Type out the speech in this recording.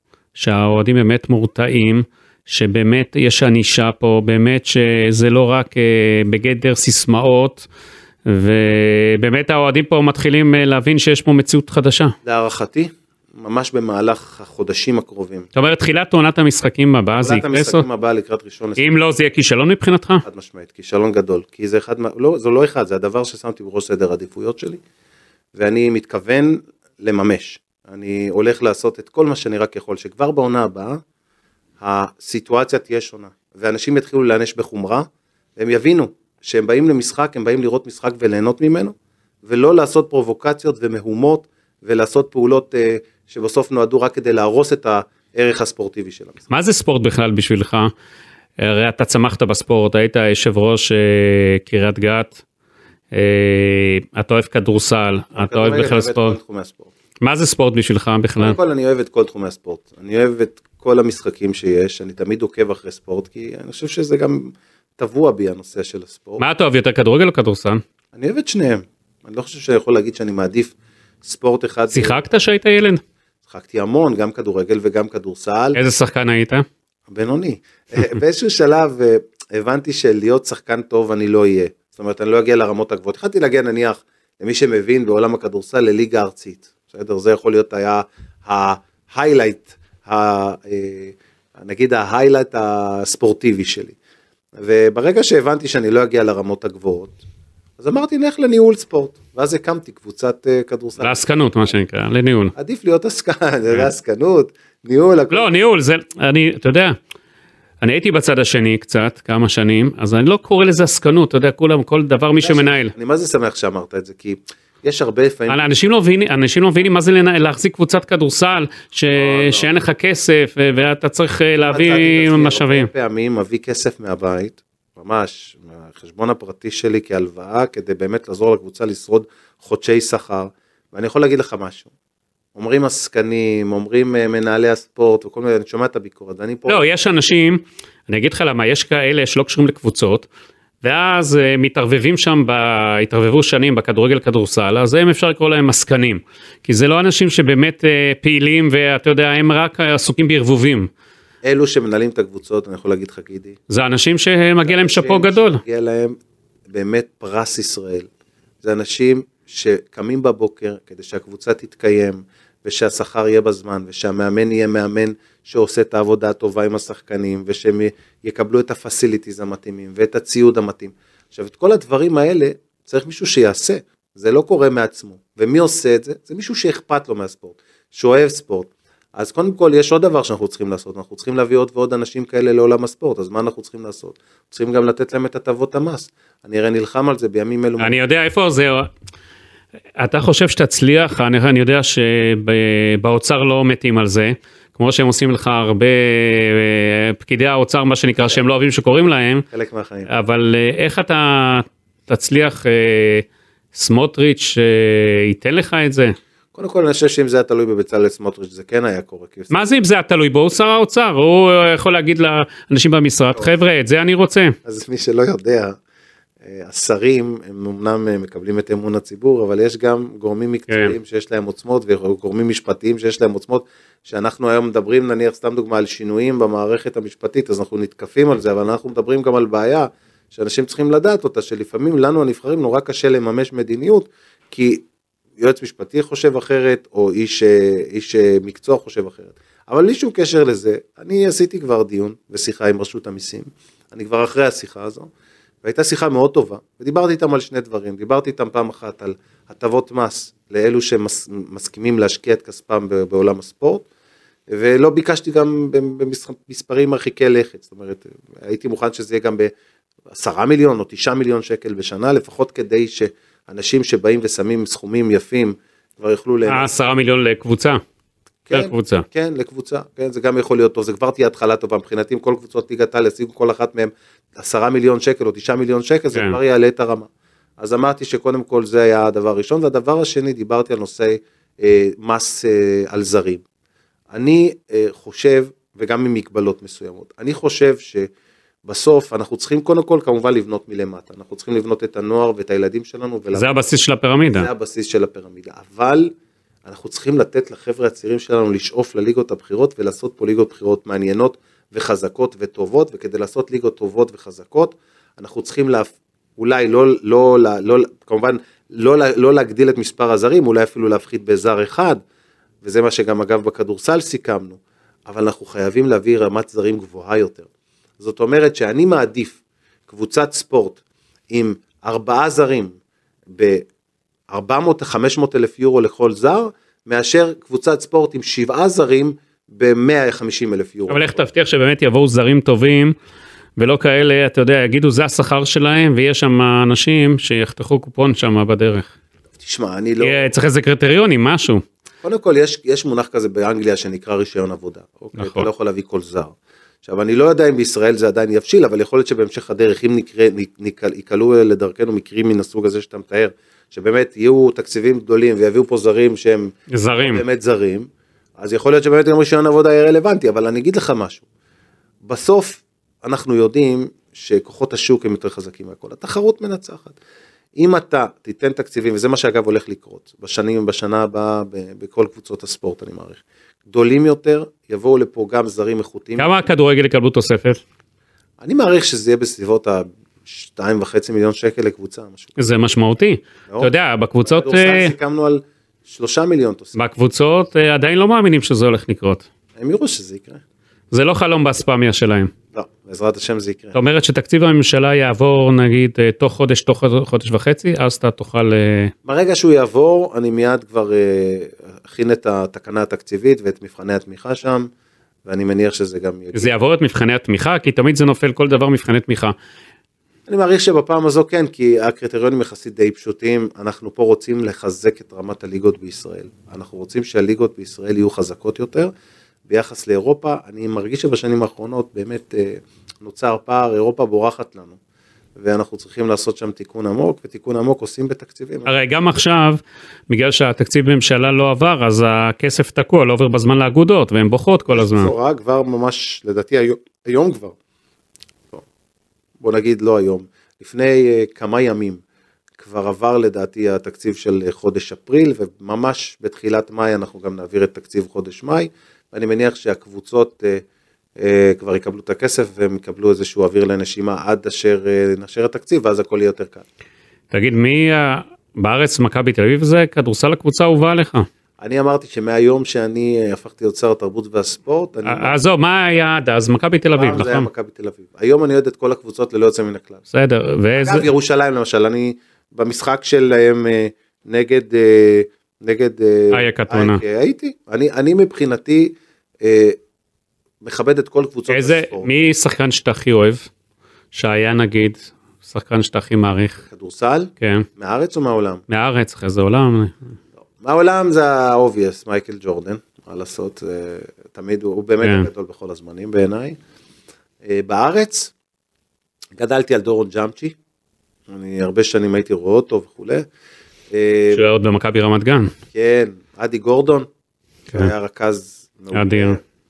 שהאוהדים באמת מורתעים, שבאמת יש ענישה פה, באמת שזה לא רק אה, בגדר סיסמאות, ובאמת האוהדים פה מתחילים להבין שיש פה מציאות חדשה. להערכתי, ממש במהלך החודשים הקרובים. זאת אומרת, תחילת עונת המשחקים הבאה זה יקרה? תחילת המשחקים הבאה לקראת ראשון. אם לא, זה יהיה כישלון מבחינתך? חד משמעית, כישלון גדול. כי זה אחד, לא, זה לא אחד, זה הדבר ששמתי בראש סדר העדיפויות שלי, ואני מתכוון לממש. אני הולך לעשות את כל מה שאני רק יכול, שכבר בעונה הבאה, הסיטואציה תהיה שונה. ואנשים יתחילו להיענש בחומרה, והם יבינו שהם באים למשחק, הם באים לראות משחק וליהנות ממנו, ולא לעשות פרובוקציות ומהומות, ולעשות פעולות... אה, שבסוף נועדו רק כדי להרוס את הערך הספורטיבי של המשחק. מה זה ספורט בכלל בשבילך? הרי אתה צמחת בספורט, היית יושב ראש אה, קריית גת, אה, אתה אוהב כדורסל, אתה אוהב בכלל ספורט. מה זה ספורט בשבילך בכלל? קודם כל אני אוהב את כל תחומי הספורט, אני אוהב את כל המשחקים שיש, אני תמיד עוקב אחרי ספורט, כי אני חושב שזה גם טבוע בי הנושא של הספורט. מה אתה אוהב יותר כדורגל או כדורסל? אני אוהב את שניהם, אני לא חושב שאני יכול להגיד שאני מעדיף ספורט אחד. שיחקת שהיית ילד? שיחקתי המון, גם כדורגל וגם כדורסל. איזה שחקן היית? בינוני. באיזשהו שלב אה, הבנתי שלהיות שחקן טוב אני לא אהיה. זאת אומרת, אני לא אגיע לרמות הגבוהות. התחלתי להגיע נניח, למי שמבין בעולם הכדורסל, לליגה ארצית. בסדר? זה יכול להיות היה ההיילייט, אה, נגיד ההיילייט הספורטיבי שלי. וברגע שהבנתי שאני לא אגיע לרמות הגבוהות, אז אמרתי נלך לניהול ספורט, ואז הקמתי קבוצת uh, כדורסל. לעסקנות מה שנקרא, לניהול. עדיף להיות עסקן, זה כן. עסקנות, ניהול. לא, ניהול, זה, אני, אתה יודע, אני הייתי בצד השני קצת, כמה שנים, אז אני לא קורא לזה עסקנות, אתה יודע, כולם, כל דבר מי שמנהל. אני מה זה שמח שאמרת את זה, כי יש הרבה לפעמים... אנשים לא מבינים, אנשים לא מבינים מה זה להחזיק קבוצת כדורסל, ש... לא, לא. שאין לך כסף ואתה צריך אה, להביא משאבים. הרבה פעמים מביא כסף מהבית, ממש, מהחשבון הפרטי שלי כהלוואה, כדי באמת לעזור לקבוצה לשרוד חודשי שכר. ואני יכול להגיד לך משהו, אומרים עסקנים, אומרים אה, מנהלי הספורט וכל מיני, אני שומע את הביקורת, ואני פה... לא, יש אנשים, אני אגיד לך למה, יש כאלה שלא קשורים לקבוצות, ואז uh, מתערבבים שם, ב... התערבבו שנים בכדורגל כדורסל, אז הם אפשר לקרוא להם עסקנים. כי זה לא אנשים שבאמת uh, פעילים ואתה יודע, הם רק עסוקים בערבובים. אלו שמנהלים את הקבוצות, אני יכול להגיד לך גידי. זה אנשים שמגיע להם שאפו גדול. מגיע להם באמת פרס ישראל. זה אנשים שקמים בבוקר כדי שהקבוצה תתקיים, ושהשכר יהיה בזמן, ושהמאמן יהיה מאמן שעושה את העבודה הטובה עם השחקנים, ושהם יקבלו את הפסיליטיז המתאימים, ואת הציוד המתאים. עכשיו, את כל הדברים האלה צריך מישהו שיעשה, זה לא קורה מעצמו. ומי עושה את זה? זה מישהו שאכפת לו מהספורט, שאוהב ספורט. אז קודם כל יש עוד דבר שאנחנו צריכים לעשות, אנחנו צריכים להביא עוד ועוד אנשים כאלה לעולם הספורט, אז מה אנחנו צריכים לעשות? צריכים גם לתת להם את הטבות המס. אני הרי נלחם על זה בימים אלו. אני יודע איפה זה, אתה חושב שתצליח, אני, אני יודע שבאוצר לא מתים על זה, כמו שהם עושים לך הרבה אה, פקידי האוצר מה שנקרא שהם לא אוהבים שקוראים להם, חלק מהחיים. אבל אה, איך אתה תצליח, אה, סמוטריץ' ייתן לך את זה? קודם כל אני חושב שאם זה היה תלוי בבצלאל סמוטריץ' זה כן היה קורה. מה זה אם זה היה תלוי בו? הוא שר האוצר, הוא יכול להגיד לאנשים במשרד, חבר'ה, את זה אני רוצה. אז מי שלא יודע, אה, השרים הם אמנם אה, מקבלים את אמון הציבור, אבל יש גם גורמים מקצועיים כן. שיש להם עוצמות וגורמים משפטיים שיש להם עוצמות, שאנחנו היום מדברים נניח סתם דוגמה על שינויים במערכת המשפטית, אז אנחנו נתקפים על זה, אבל אנחנו מדברים גם על בעיה שאנשים צריכים לדעת אותה, שלפעמים לנו הנבחרים נורא קשה לממש מדיניות, כי יועץ משפטי חושב אחרת, או איש, אה, איש מקצוע חושב אחרת. אבל בלי שום קשר לזה, אני עשיתי כבר דיון ושיחה עם רשות המיסים, אני כבר אחרי השיחה הזו. והייתה שיחה מאוד טובה, ודיברתי איתם על שני דברים, דיברתי איתם פעם אחת על הטבות מס לאלו שמסכימים להשקיע את כספם בעולם הספורט, ולא ביקשתי גם במספרים מרחיקי לכת, זאת אומרת, הייתי מוכן שזה יהיה גם בעשרה מיליון או תשעה מיליון שקל בשנה, לפחות כדי שאנשים שבאים ושמים סכומים יפים כבר יוכלו... עשרה מיליון לקבוצה. כן, לקבוצה. כן, לקבוצה, כן, זה גם יכול להיות טוב, זה כבר תהיה התחלה טובה מבחינתי, אם כל קבוצות ליגת העל ישיגו כל אחת מהן עשרה מיליון שקל או תשעה מיליון שקל, כן. זה כבר יעלה את הרמה. אז אמרתי שקודם כל זה היה הדבר הראשון, והדבר השני, דיברתי על נושא אה, מס אה, על זרים. אני אה, חושב, וגם עם מגבלות מסוימות, אני חושב שבסוף אנחנו צריכים קודם כל כמובן לבנות מלמטה, אנחנו צריכים לבנות את הנוער ואת הילדים שלנו. זה הבסיס של הפירמידה. זה הבסיס של הפירמידה, אבל אנחנו צריכים לתת לחבר'ה הצעירים שלנו לשאוף לליגות הבכירות ולעשות פה ליגות בחירות מעניינות וחזקות וטובות, וכדי לעשות ליגות טובות וחזקות, אנחנו צריכים לה... אולי לא, לא, לא, לא כמובן, לא, לא להגדיל את מספר הזרים, אולי אפילו להפחית בזר אחד, וזה מה שגם אגב בכדורסל סיכמנו, אבל אנחנו חייבים להביא רמת זרים גבוהה יותר. זאת אומרת שאני מעדיף קבוצת ספורט עם ארבעה זרים ב... 400-500 אלף יורו לכל זר, מאשר קבוצת ספורט עם שבעה זרים ב-150 אלף יורו. אבל איך תבטיח שבאמת יבואו זרים טובים, ולא כאלה, אתה יודע, יגידו זה השכר שלהם, ויש שם אנשים שיחתכו קופון שם בדרך. תשמע, אני לא... צריך איזה קריטריונים, משהו. קודם כל, יש, יש מונח כזה באנגליה שנקרא רישיון עבודה. אוקיי? נכון. אתה לא יכול להביא כל זר. עכשיו, אני לא יודע אם בישראל זה עדיין יבשיל, אבל יכול להיות שבהמשך הדרך, אם ייקלעו לדרכנו מקרים מן הסוג הזה שאתה מתאר, שבאמת יהיו תקציבים גדולים ויביאו פה זרים שהם זרים. באמת זרים, אז יכול להיות שבאמת גם רישיון עבודה יהיה רלוונטי, אבל אני אגיד לך משהו, בסוף אנחנו יודעים שכוחות השוק הם יותר חזקים מהכל, התחרות מנצחת. אם אתה תיתן תקציבים, וזה מה שאגב הולך לקרות, בשנים, בשנה הבאה, בכל קבוצות הספורט אני מעריך, גדולים יותר, יבואו לפה גם זרים איכותיים. כמה הכדורגל יקבלו תוספת? אני מעריך שזה יהיה בסביבות ה... שתיים וחצי מיליון שקל לקבוצה. משהו. זה משמעותי. מאוד. אתה יודע, בקבוצות... בכדורסל סיכמנו על שלושה מיליון תוספת. בקבוצות אה, עדיין לא מאמינים שזה הולך לקרות. הם יראו שזה יקרה. זה לא חלום באספמיה שלהם. לא, בעזרת השם זה יקרה. זאת אומרת שתקציב הממשלה יעבור נגיד אה, תוך חודש, תוך חודש וחצי, אז אתה תוכל... אה, ברגע שהוא יעבור, אני מיד כבר אכין את התקנה התקציבית ואת מבחני התמיכה שם. ואני מניח שזה גם יגיע. זה יעבור את מבחני התמיכה? כי תמיד זה נופל כל דבר מבחני תמיכה. אני מעריך שבפעם הזו כן, כי הקריטריונים יחסית די פשוטים, אנחנו פה רוצים לחזק את רמת הליגות בישראל. אנחנו רוצים שהליגות בישראל יהיו חזקות יותר. ביחס לאירופה, אני מרגיש שבשנים האחרונות באמת אה, נוצר פער, אירופה בורחת לנו. ואנחנו צריכים לעשות שם תיקון עמוק, ותיקון עמוק עושים בתקציבים. הרי גם עכשיו, בגלל שהתקציב בממשלה לא עבר, אז הכסף תקוע, לא עובר בזמן לאגודות, והן בוכות כל הזמן. בשורה כבר ממש, לדעתי היום, היום כבר, בוא נגיד לא היום, לפני אה, כמה ימים כבר עבר לדעתי התקציב של חודש אפריל וממש בתחילת מאי אנחנו גם נעביר את תקציב חודש מאי ואני מניח שהקבוצות אה, אה, כבר יקבלו את הכסף והם יקבלו איזשהו אוויר לנשימה עד אשר נאשר התקציב ואז הכל יהיה יותר קל. תגיד מי בארץ מכבי תל אביב זה כדורסל הקבוצה האהובה עליך. אני אמרתי שמהיום שאני אה, הפכתי להיות שר התרבות והספורט. אה, עזוב, מה היה עד אז? מכבי תל אביב, פעם זה היה נכון? מכבי תל אביב. היום אני אוהד את כל הקבוצות ללא יוצא מן הכלל. בסדר, ואיזה... אגב, ירושלים למשל, אני במשחק שלהם אה, נגד, אה, נגד... אה, אייק אתונה. אה, הייתי. אני, אני מבחינתי אה, מכבד את כל קבוצות איזה, הספורט. מי שחקן שאתה הכי אוהב? שהיה נגיד, שחקן שאתה הכי מעריך, כדורסל? כן, מהארץ או מהעולם? מהארץ, אחרי זה עולם, מהעולם זה ה-obvious, מייקל ג'ורדן, מה לעשות, זה, תמיד הוא, הוא באמת כן. הגדול בכל הזמנים בעיניי. אה, בארץ, גדלתי על דורון ג'אמצ'י, אני הרבה שנים הייתי רואה אותו וכולי. אה, שהוא היה עוד במכבי רמת גן. כן, אדי גורדון, כן. שהיה רכז. אדיר.